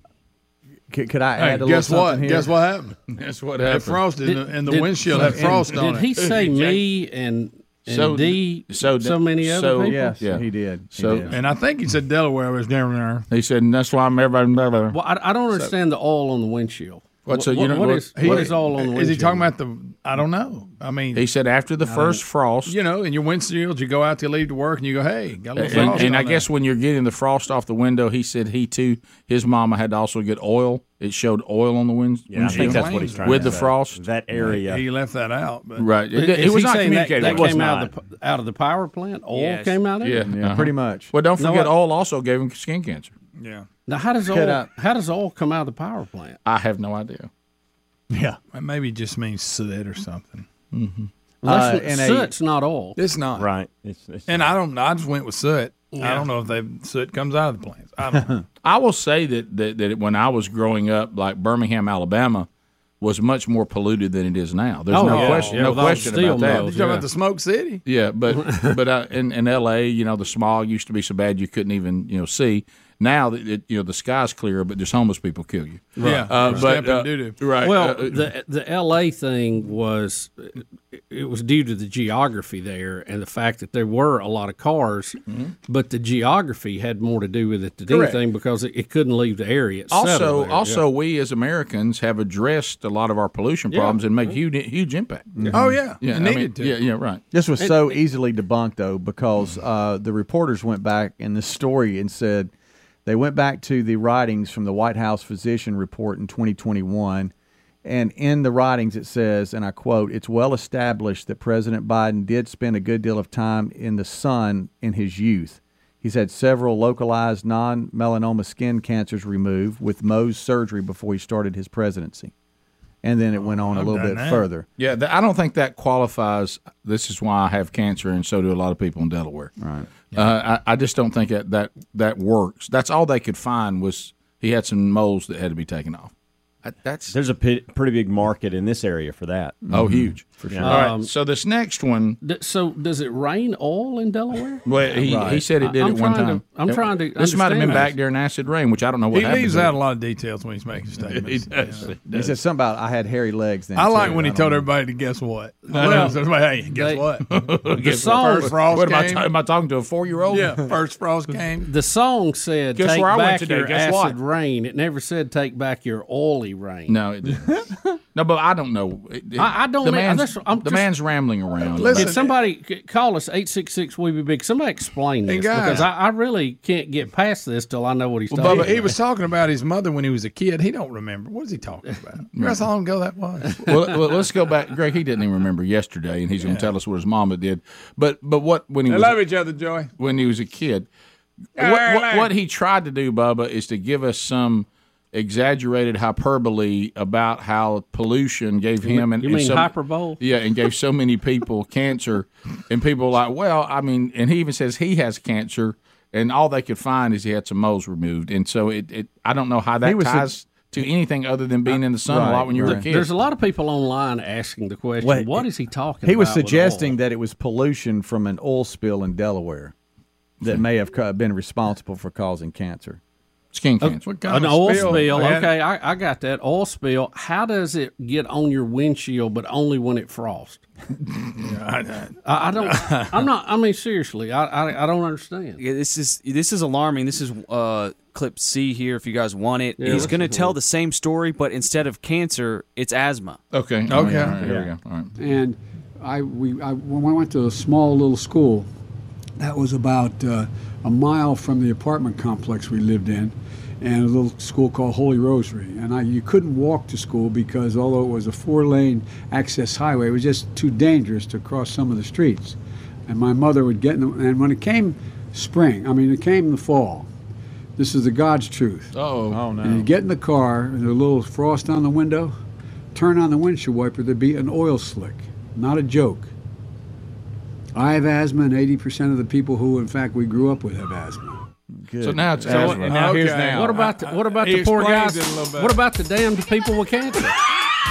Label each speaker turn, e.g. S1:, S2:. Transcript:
S1: Could, could I
S2: Hey,
S1: add a
S2: guess
S1: little
S2: what?
S1: something here?
S2: Guess what happened?
S3: That's what
S2: It
S3: happened.
S2: frosted, and the, and the
S4: Did-
S2: windshield had
S4: and
S2: frost on
S4: Did
S2: it.
S4: he say me and, and
S3: So-
S4: D?
S3: so-
S4: So many other
S3: so-
S4: people.
S1: Yes,
S3: Yeah.
S1: he did. He
S3: So-
S1: did.
S2: And I think he said Delaware was down there.
S3: He said, and that's why I'm everybody. Blah, blah, blah.
S4: Well, I, I don't understand the oil on the windshield.
S3: What, so you don't-
S4: what
S3: what-
S4: is what is oil on the windshield?
S2: Is he talking about the? I don't know. I mean,
S3: He said after the first frost,
S2: you know, in your windshield, you go out to leave to work, and you go, "Hey, got a little
S3: and,
S2: frost."
S3: and
S2: on
S3: I
S2: there."
S3: guess when you're getting the frost off the window, he said he too. His mama had to also get oil. It showed oil on the wind,
S5: Yeah, I think that's what he's trying
S3: with
S5: to
S3: the
S5: say.
S3: frost.
S5: That area.
S2: he left that out. But
S3: Right. It, it
S4: Is
S3: was
S4: he
S3: not
S4: saying that-
S3: communicated.
S4: That,
S3: with.
S4: came
S5: was
S4: out of the p- out of the power plant. Oil
S5: Yes.
S4: came out of it.
S3: yeah. uh-huh.
S1: Pretty much.
S3: Well, don't
S4: No,
S3: forget,
S4: I-
S3: oil also gave him skin cancer.
S2: yeah,
S4: Now, how does
S1: Cut
S4: oil
S1: up.
S4: how does oil come out of the power plant?
S3: I have no idea.
S1: Yeah.
S2: Well, maybe it just means soot or something.
S1: Uh,
S4: Unless
S1: in a-
S4: soot's not oil.
S2: It's not
S5: Right. It's, it's,
S2: And I don't. know. I just went with soot. I don't know if they soot comes out of the plants. I don't. know.
S3: I will say that, that that when I was growing up, like Birmingham, Alabama, was much more polluted than it is now. There's
S4: Oh,
S3: no
S4: yeah.
S3: question,
S4: Yeah,
S3: no
S4: without
S3: question
S4: steel
S3: about that.
S2: You
S4: mills.
S2: talking about the smoke city?
S3: Yeah, but but uh, in in L.A., you know, the smog used to be so bad you couldn't even you know see. Now that it, you know the sky's clear, but there's homeless people kill you. uh, but uh, right.
S4: Well,
S3: uh,
S4: the the L.A. thing was it was due to the geography there and the fact that there were a lot of cars,
S2: Mm-hmm.
S4: but the geography had more to do with it than
S3: Correct.
S4: anything because it, it couldn't leave the area. It
S3: also,
S4: settled there,
S3: also,
S4: yeah.
S3: we as Americans have addressed a lot of our pollution
S4: Yeah.
S3: problems and make huge, huge impact.
S2: Oh, yeah.
S3: Mm-hmm. yeah,
S2: It
S3: I mean,
S2: needed to.
S3: yeah, yeah, right.
S1: Mm-hmm.
S3: Mm-hmm.
S1: This was so easily debunked, though, because uh, the reporters went back in this story and said they went back to the writings from the White House physician report in 2021. And in the writings, it says, and I quote, it's well established that President Biden did spend a good deal of time in the sun in his youth. He's had several localized non melanoma skin cancers removed with Mohs surgery before he started his presidency. And then it went on a little bit further.
S3: Yeah, th- I don't think that qualifies. This is why I have cancer, and so do a lot of people in Delaware. Right. Uh, I, I just don't think that, that that works. That's all they could find was he had some moles that had to be taken off. I, that's
S5: There's a pi- pretty big market in this area for that. Mm-hmm.
S3: oh huge for
S5: sure.
S3: All right.
S4: Um,
S3: So this next one,
S4: Th- so does it rain oil in Delaware?
S3: well, he, he said it did
S4: I- I'm
S3: at one
S4: trying to-
S3: time.
S4: I'm
S3: It-
S4: trying to
S3: This might have been
S4: understand
S3: back
S4: this.
S3: during acid rain, which I don't know what
S2: He
S3: happened
S2: leaves
S3: to
S2: out
S3: it.
S2: a lot of details when he's making statements.
S3: He does. He
S1: He
S3: does.
S1: said something about I had hairy legs then.
S2: I like
S1: too.
S2: when he
S1: don't
S2: told
S1: know.
S2: everybody to guess what.
S4: Well,
S2: I know, somebody, hey, guess
S4: they-
S2: what?
S4: The song,
S2: First frost
S3: what am I,
S2: came.
S3: ta- am I talking to a four year old?
S2: yeah, first frost came.
S4: the song said,
S3: Guess
S4: "Take
S3: where I went
S4: back
S3: today?
S4: your
S3: Guess
S4: acid
S3: what?"
S4: rain." It never said, "Take back your oily rain."
S3: No, it didn't. no, but I don't know. It- it-
S4: I- I don't
S3: The
S4: know.
S3: man's,
S4: That's- I'm
S3: the
S4: just-
S3: man's rambling around.
S2: Listen,
S4: Did somebody c- call us eight six six we be big? Somebody explain this
S2: guys-
S4: because I, I really can't get past this till I know what he's talking
S2: Bubba,
S4: about.
S2: he was talking about his mother when he was a kid. He don't remember. What is he talking about? That's how long ago that was.
S3: well, well, let's go back. Greg, he didn't even remember yesterday, and he's going to tell us what his mama did. But but what when he was
S2: each other, Joy.
S3: when he was a kid,
S2: I
S3: what, what,
S2: like-
S3: what he tried to do, Bubba, is to give us some exaggerated hyperbole about how pollution gave him and
S4: you
S3: and
S4: mean
S3: some-
S4: hyperbole?
S3: Yeah, and gave so many people cancer, and people were like, well, I mean, and he even says he has cancer, and all they could find is he had some moles removed, and so it, it I don't know how that
S1: He was a-
S3: ties to anything other than being in the sun a lot when you were a kid.
S4: There's a lot of people online asking the question,
S1: Wait,
S4: "What is he talking?"
S1: He was
S4: about with
S1: suggesting
S4: oil?
S1: that it was pollution from an oil spill in Delaware that may have ca- been responsible for causing cancer.
S3: Skin cancer.
S2: What kind
S4: an
S2: of
S4: oil
S2: spill?
S4: spill.
S2: man?
S4: Okay, I, I got that oil spill. How does it get on your windshield, but only when it frosts? I, I don't. I'm not. I mean, seriously, I I, I don't understand.
S6: Yeah, this is this is alarming. This is uh, clip C here. If you guys want it,
S4: Yeah,
S6: he's
S4: this
S6: going to
S4: is
S6: tell the same story, but instead of cancer, it's asthma.
S3: Okay. Okay.
S2: Okay.
S3: Here we go. All right.
S7: And I, we, I, when I went to a small little school that was about uh, a mile from the apartment complex we lived in, and a little school called Holy Rosary. And I, you couldn't walk to school because although it was a four lane access highway, it was just too dangerous to cross some of the streets. And my mother would get in the, and when it came spring, I mean, it came the fall. This is the God's truth.
S1: Oh
S7: And you
S1: no!
S7: get in the car, and there's a little frost on the window, turn on the windshield wiper, there'd be an oil slick. Not a joke. I have asthma, and 80% of the people who, in fact, we grew up with have asthma.
S1: Good.
S3: So now it's
S1: That's
S3: asthma.
S1: right.
S3: Now here's
S2: Okay.
S3: now.
S4: What about the, what about
S2: He
S4: the poor
S2: explains
S4: guys?
S2: it a little better.
S4: What about the damned people with cancer?